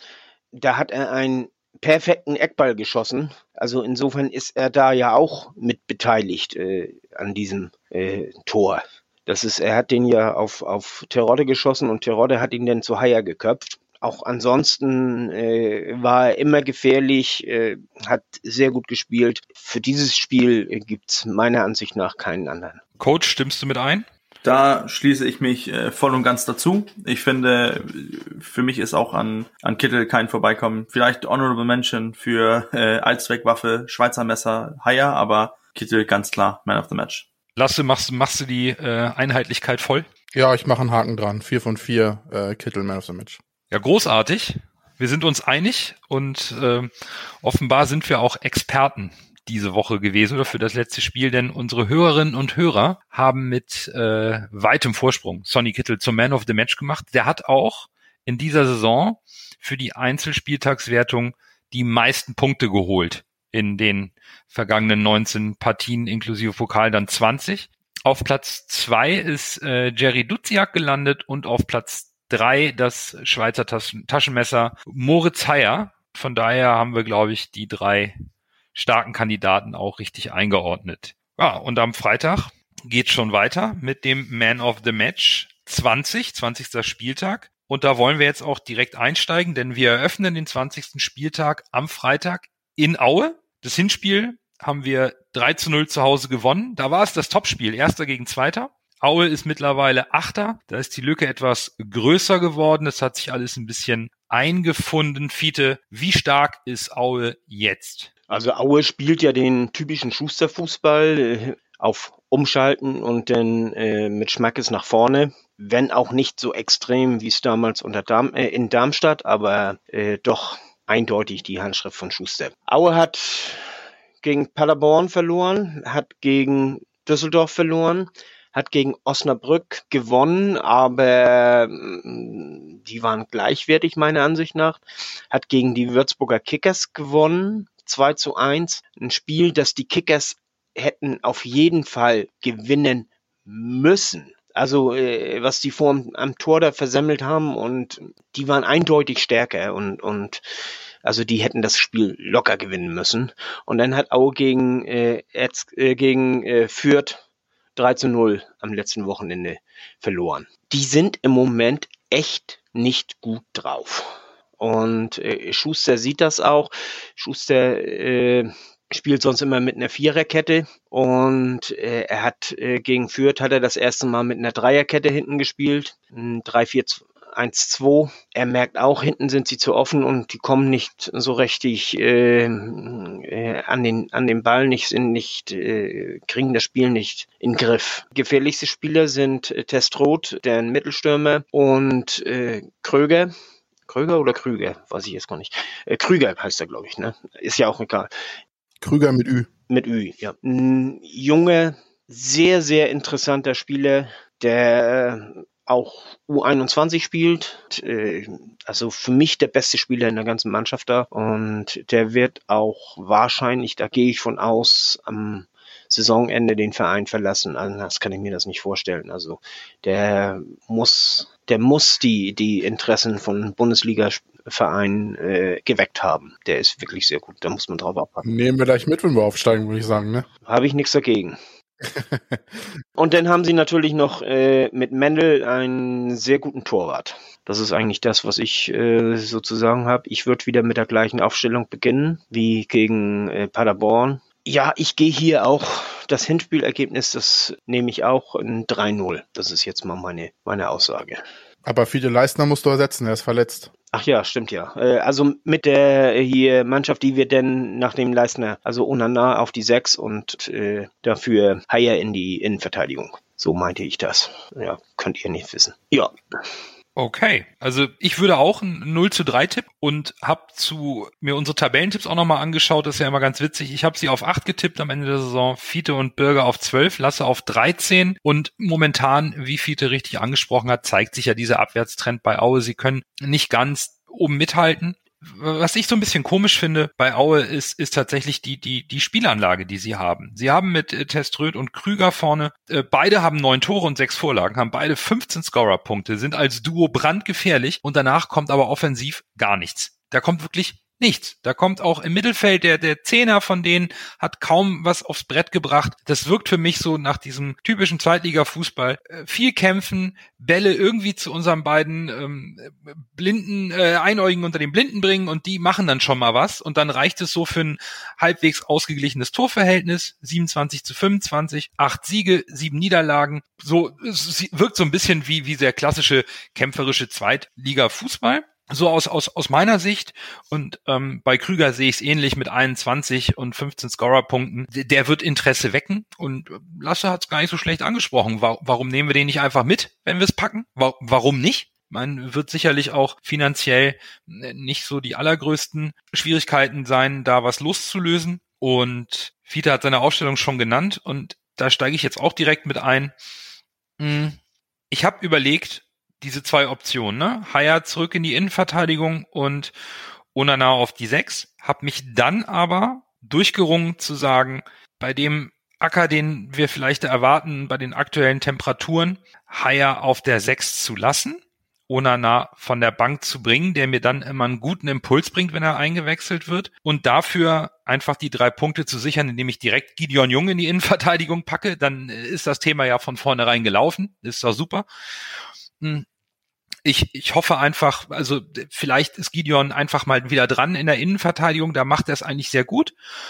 Da hat er ein perfekten Eckball geschossen. Also insofern ist er da ja auch mit beteiligt äh, an diesem äh, Tor. Das ist, er hat den ja auf, auf Terodde geschossen und Terodde hat ihn dann zu Haier geköpft. Auch ansonsten äh, war er immer gefährlich, äh, hat sehr gut gespielt. Für dieses Spiel äh, gibt's meiner Ansicht nach keinen anderen. Coach, stimmst du mit ein? Da schließe ich mich äh, voll und ganz dazu. Ich finde, für mich ist auch an, an Kittel kein Vorbeikommen. Vielleicht Honorable Mention für äh, Allzweckwaffe, Schweizer Messer, Haier, aber Kittel ganz klar Man of the Match. Lasse, machst, machst du die äh, Einheitlichkeit voll? Ja, ich mache einen Haken dran. Vier von vier äh, Kittel Man of the Match. Ja, großartig. Wir sind uns einig und äh, offenbar sind wir auch Experten diese Woche gewesen oder für das letzte Spiel, denn unsere Hörerinnen und Hörer haben mit äh, weitem Vorsprung Sonny Kittel zum Man of the Match gemacht. Der hat auch in dieser Saison für die Einzelspieltagswertung die meisten Punkte geholt in den vergangenen 19 Partien inklusive Pokal dann 20. Auf Platz zwei ist äh, Jerry Duziak gelandet und auf Platz drei das Schweizer Taschen Taschenmesser Moritz Heyer. Von daher haben wir, glaube ich, die drei starken Kandidaten auch richtig eingeordnet. Ja, und am Freitag geht schon weiter mit dem Man of the Match 20, 20. Spieltag. Und da wollen wir jetzt auch direkt einsteigen, denn wir eröffnen den 20. Spieltag am Freitag in Aue. Das Hinspiel haben wir 3 zu 0 zu Hause gewonnen. Da war es das Topspiel, erster gegen zweiter. Aue ist mittlerweile Achter. Da ist die Lücke etwas größer geworden. Es hat sich alles ein bisschen eingefunden. Fiete, wie stark ist Aue jetzt? Also Aue spielt ja den typischen Schusterfußball äh, auf Umschalten und dann äh, mit Schmackes nach vorne. Wenn auch nicht so extrem, wie es damals unter Darm, äh, in Darmstadt, aber äh, doch eindeutig die Handschrift von Schuster. Aue hat gegen Paderborn verloren, hat gegen Düsseldorf verloren, hat gegen Osnabrück gewonnen, aber mm, die waren gleichwertig meiner Ansicht nach, hat gegen die Würzburger Kickers gewonnen, 2 zu 1, ein Spiel, das die Kickers hätten auf jeden Fall gewinnen müssen. Also äh, was die vor am, Tor da versemmelt haben und die waren eindeutig stärker und und also die hätten das Spiel locker gewinnen müssen. Und dann hat Aue gegen äh, Erz, äh, gegen äh, Fürth 3 zu 0 am letzten Wochenende verloren. Die sind im Moment echt nicht gut drauf. Und äh, Schuster sieht das auch. Schuster äh, spielt sonst immer mit einer Viererkette und äh, er hat äh, gegen Fürth hat er das erste Mal mit einer Dreierkette hinten gespielt, 3-4-1-2. Er merkt auch, hinten sind sie zu offen und die kommen nicht so richtig äh, äh, an den an den Ball, nicht nicht äh, kriegen das Spiel nicht in Griff. Gefährlichste Spieler sind äh, Testroth, der Mittelstürmer und äh, Kröger. Kröger oder Krüger, weiß ich jetzt gar nicht. Äh, Krüger heißt er, glaube ich, ne? Ist ja auch egal. Krüger mit Ü. Mit Ü, ja. Ein junger, sehr, sehr interessanter Spieler, der äh, auch U21 spielt. Äh, Also für mich der beste Spieler in der ganzen Mannschaft da. Und der wird auch wahrscheinlich, da gehe ich von aus, am Saisonende den Verein verlassen. Anders kann ich mir das nicht vorstellen. Also der muss, der muss die, die Interessen von Bundesliga-Vereinen äh, geweckt haben. Der ist wirklich sehr gut. Da muss man drauf abpacken. Nehmen wir gleich mit, wenn wir aufsteigen, würde ich sagen, ne? Habe ich nichts dagegen. Und dann haben sie natürlich noch äh, mit Mendel einen sehr guten Torwart. Das ist eigentlich das, was ich äh, sozusagen habe. Ich würde wieder mit der gleichen Aufstellung beginnen wie gegen äh, Paderborn. Ja, ich gehe hier auch das Hinspielergebnis, das nehme ich auch ein 3-0. Das ist jetzt mal meine, meine Aussage. Aber viele Leistner musst du ersetzen, er ist verletzt. Ach ja, stimmt ja. Äh, Also mit der hier Mannschaft, die wir denn nach dem Leistner, also Onana auf die 6 und äh, dafür Haier in die Innenverteidigung. So meinte ich das. Ja, könnt ihr nicht wissen. Ja, Okay, also ich würde auch ein 0 zu 3 Tipp und habe zu mir unsere Tabellentipps auch nochmal angeschaut, das ist ja immer ganz witzig. Ich habe sie auf 8 getippt am Ende der Saison, Fiete und Bürger auf 12, Lasse auf 13 und momentan, wie Fiete richtig angesprochen hat, zeigt sich ja dieser Abwärtstrend bei Aue. Sie können nicht ganz oben mithalten, was ich so ein bisschen komisch finde bei Aue ist, ist tatsächlich die, die, die Spielanlage, die sie haben. Sie haben mit äh, Teströd und Krüger vorne, äh, beide haben neun Tore und sechs Vorlagen, haben beide 15 Scorer-Punkte, sind als Duo brandgefährlich und danach kommt aber offensiv gar nichts. Da kommt wirklich nichts. Da kommt auch im Mittelfeld der, der Zehner von denen hat kaum was aufs Brett gebracht. Das wirkt für mich so nach diesem typischen Zweitliga-Fußball. Äh, viel kämpfen, Bälle irgendwie zu unseren beiden ähm, Blinden, äh, Einäugigen unter den Blinden bringen und die machen dann schon mal was. Und dann reicht es so für ein halbwegs ausgeglichenes Torverhältnis. 27 zu 25, acht Siege, sieben Niederlagen. So, wirkt so ein bisschen wie, wie der klassische kämpferische Zweitliga-Fußball so aus, aus, aus meiner Sicht und ähm, bei Krüger sehe ich es ähnlich mit 21 und 15 Scorer-Punkten. Der, wird Interesse wecken und Lasse hat es gar nicht so schlecht angesprochen. Wa warum nehmen wir den nicht einfach mit, wenn wir es packen? Wa warum nicht? Man wird sicherlich auch finanziell nicht so die allergrößten Schwierigkeiten sein, da was loszulösen. Und Fiete hat seine Aufstellung schon genannt und da steige ich jetzt auch direkt mit ein. Hm, ich habe überlegt, diese zwei Optionen, ne? Haya zurück in die Innenverteidigung und Onana auf die Sechs. Hab mich dann aber durchgerungen zu sagen, bei dem Acker, den wir vielleicht erwarten, bei den aktuellen Temperaturen, Haya auf der Sechs zu lassen, Onana von der Bank zu bringen, der mir dann immer einen guten Impuls bringt, wenn er eingewechselt wird und dafür einfach die drei Punkte zu sichern, indem ich direkt Gideon Jung in die Innenverteidigung packe, dann ist das Thema ja von vornherein gelaufen. ist doch super. Ich, ich hoffe einfach, also vielleicht ist Gideon einfach mal wieder dran in der Innenverteidigung, da macht er es eigentlich sehr gut.